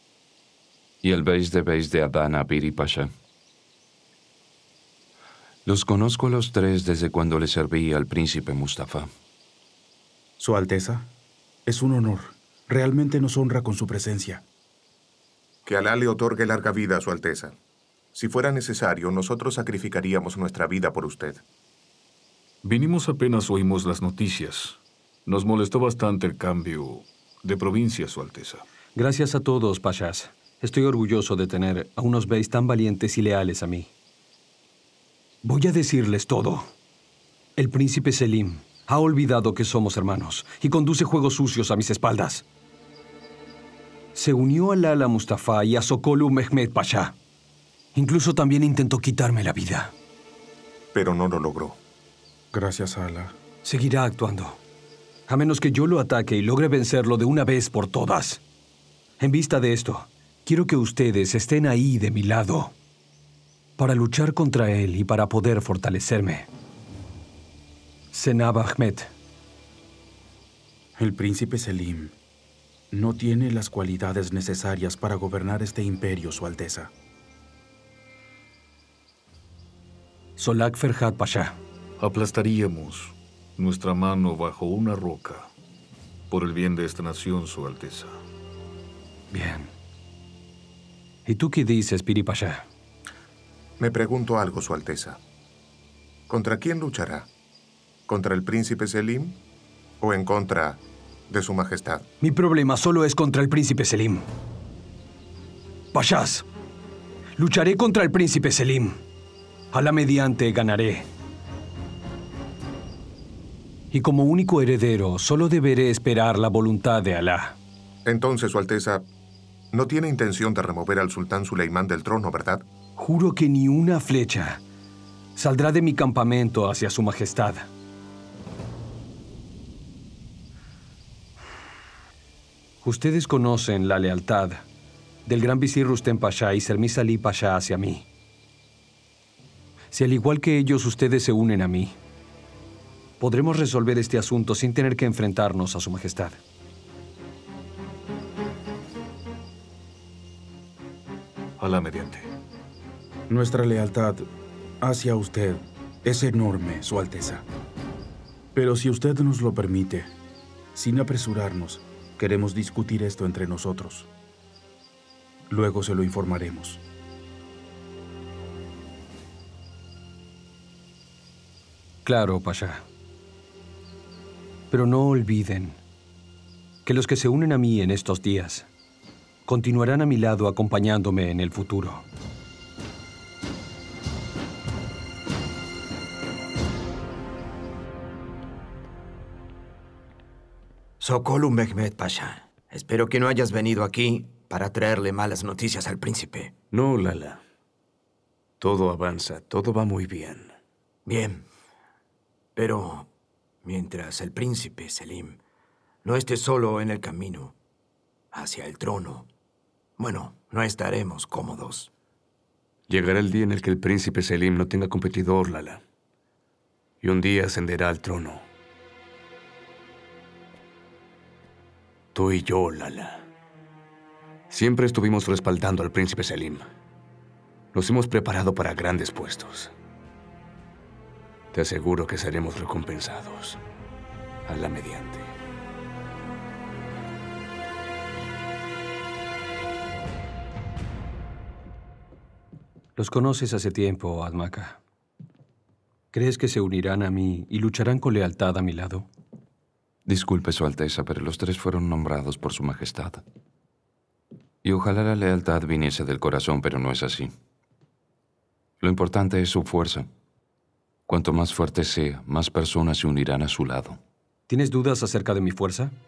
Y el Beis de Beis de Adana Piri Pasha. Los conozco a los tres desde cuando le serví al príncipe Mustafa. Su Alteza, es un honor. Realmente nos honra con su presencia. Que Alá le otorgue larga vida a Su Alteza. Si fuera necesario, nosotros sacrificaríamos nuestra vida por usted. Vinimos apenas oímos las noticias. Nos molestó bastante el cambio de provincia, Su Alteza. Gracias a todos, Pashas. Estoy orgulloso de tener a unos beis tan valientes y leales a mí. Voy a decirles todo. El príncipe Selim ha olvidado que somos hermanos y conduce juegos sucios a mis espaldas. Se unió a Lala Mustafa y a Sokolu Mehmed Pasha. Incluso también intentó quitarme la vida. Pero no lo logró. Gracias a Allah. Seguirá actuando. A menos que yo lo ataque y logre vencerlo de una vez por todas. En vista de esto, quiero que ustedes estén ahí de mi lado. Para luchar contra él y para poder fortalecerme. Senab Ahmed. El príncipe Selim no tiene las cualidades necesarias para gobernar este imperio, Su Alteza. Solak Ferhat Pasha. Aplastaríamos nuestra mano bajo una roca por el bien de esta nación, Su Alteza. Bien. ¿Y tú qué dices, Piri Pasha? Me pregunto algo, Su Alteza. ¿Contra quién luchará? ¿Contra el príncipe Selim o en contra de su majestad? Mi problema solo es contra el príncipe Selim. Pashas, lucharé contra el príncipe Selim. A la mediante ganaré. Y como único heredero, solo deberé esperar la voluntad de Alá. Entonces, Su Alteza, no tiene intención de remover al sultán Suleimán del trono, ¿verdad? Juro que ni una flecha saldrá de mi campamento hacia su majestad. Ustedes conocen la lealtad del gran visir Rustem Pasha y Sermis Ali Pasha hacia mí. Si al igual que ellos ustedes se unen a mí, podremos resolver este asunto sin tener que enfrentarnos a su majestad. A la mediante. Nuestra lealtad hacia usted es enorme, Su Alteza. Pero si usted nos lo permite, sin apresurarnos, queremos discutir esto entre nosotros. Luego se lo informaremos. Claro, Pasha. Pero no olviden que los que se unen a mí en estos días continuarán a mi lado acompañándome en el futuro. Sokolu Mehmet Pasha, espero que no hayas venido aquí para traerle malas noticias al príncipe. No, Lala. Todo avanza, todo va muy bien. Bien. Pero mientras el príncipe Selim no esté solo en el camino hacia el trono, bueno, no estaremos cómodos. Llegará el día en el que el príncipe Selim no tenga competidor, Lala. Y un día ascenderá al trono. Tú y yo, Lala. Siempre estuvimos respaldando al príncipe Selim. Nos hemos preparado para grandes puestos. Te aseguro que seremos recompensados. A la mediante. Los conoces hace tiempo, Admaka. ¿Crees que se unirán a mí y lucharán con lealtad a mi lado? Disculpe, Su Alteza, pero los tres fueron nombrados por Su Majestad. Y ojalá la lealtad viniese del corazón, pero no es así. Lo importante es su fuerza. Cuanto más fuerte sea, más personas se unirán a su lado. ¿Tienes dudas acerca de mi fuerza?